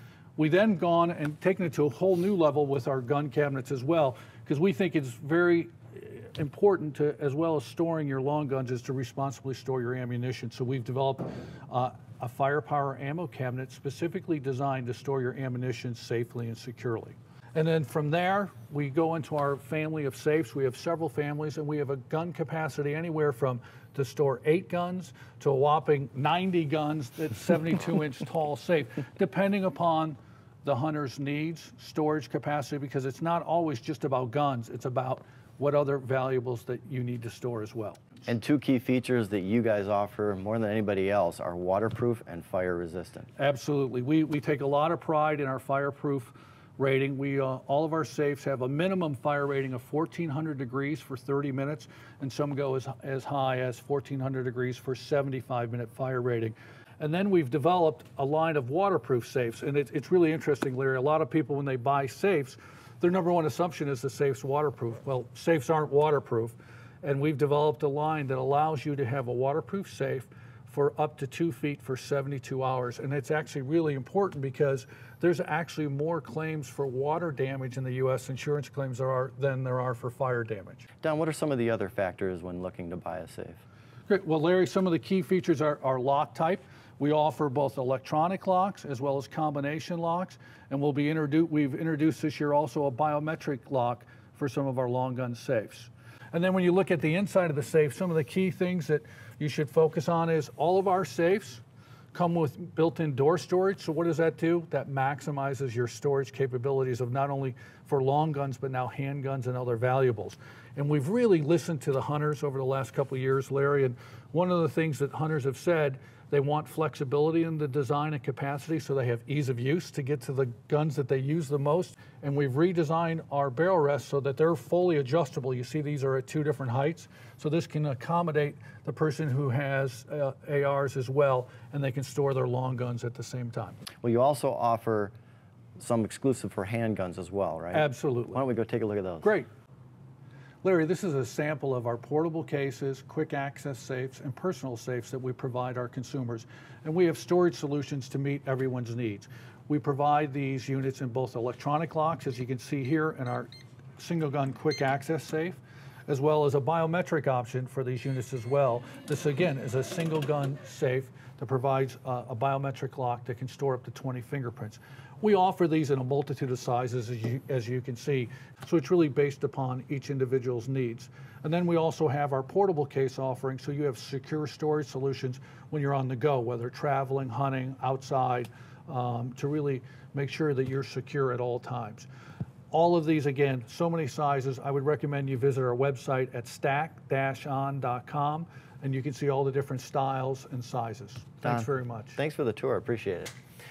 We then gone and taken it to a whole new level with our gun cabinets as well, because we think it's very important to, as well as storing your long guns, is to responsibly store your ammunition. So we've developed uh, a firepower ammo cabinet specifically designed to store your ammunition safely and securely. And then from there, we go into our family of safes. We have several families, and we have a gun capacity anywhere from to store eight guns to a whopping 90 guns that's 72 inch tall safe, depending upon the hunter's needs, storage capacity, because it's not always just about guns, it's about what other valuables that you need to store as well. And two key features that you guys offer more than anybody else are waterproof and fire resistant. Absolutely. We, we take a lot of pride in our fireproof rating. We, uh, all of our safes have a minimum fire rating of 1400 degrees for 30 minutes, and some go as, as high as 1400 degrees for 75 minute fire rating. And then we've developed a line of waterproof safes, and it, it's really interesting, Larry. A lot of people, when they buy safes, their number one assumption is the safe's waterproof. Well, safes aren't waterproof, and we've developed a line that allows you to have a waterproof safe for up to two feet for 72 hours. And it's actually really important because there's actually more claims for water damage in the U.S. insurance claims there are than there are for fire damage. Don, what are some of the other factors when looking to buy a safe? Great. Well, Larry, some of the key features are, are lock type. We offer both electronic locks as well as combination locks, and we'll be introdu- we've introduced this year also a biometric lock for some of our long gun safes. And then when you look at the inside of the safe, some of the key things that you should focus on is all of our safes come with built-in door storage. So what does that do? That maximizes your storage capabilities of not only for long guns, but now handguns and other valuables. And we've really listened to the hunters over the last couple of years, Larry, and one of the things that hunters have said they want flexibility in the design and capacity so they have ease of use to get to the guns that they use the most. And we've redesigned our barrel rests so that they're fully adjustable. You see these are at two different heights. So this can accommodate the person who has uh, ARs as well, and they can store their long guns at the same time. Well, you also offer some exclusive for handguns as well, right? Absolutely. Why don't we go take a look at those? Great. Larry, this is a sample of our portable cases, quick access safes, and personal safes that we provide our consumers. And we have storage solutions to meet everyone's needs. We provide these units in both electronic locks, as you can see here in our single gun quick access safe, as well as a biometric option for these units as well. This again is a single gun safe that provides uh, a biometric lock that can store up to 20 fingerprints. We offer these in a multitude of sizes, as you, as you can see. So it's really based upon each individual's needs. And then we also have our portable case offering, so you have secure storage solutions when you're on the go, whether traveling, hunting, outside, um, to really make sure that you're secure at all times. All of these, again, so many sizes. I would recommend you visit our website at stack-on.com and you can see all the different styles and sizes. Thanks Don, very much. Thanks for the tour. Appreciate it.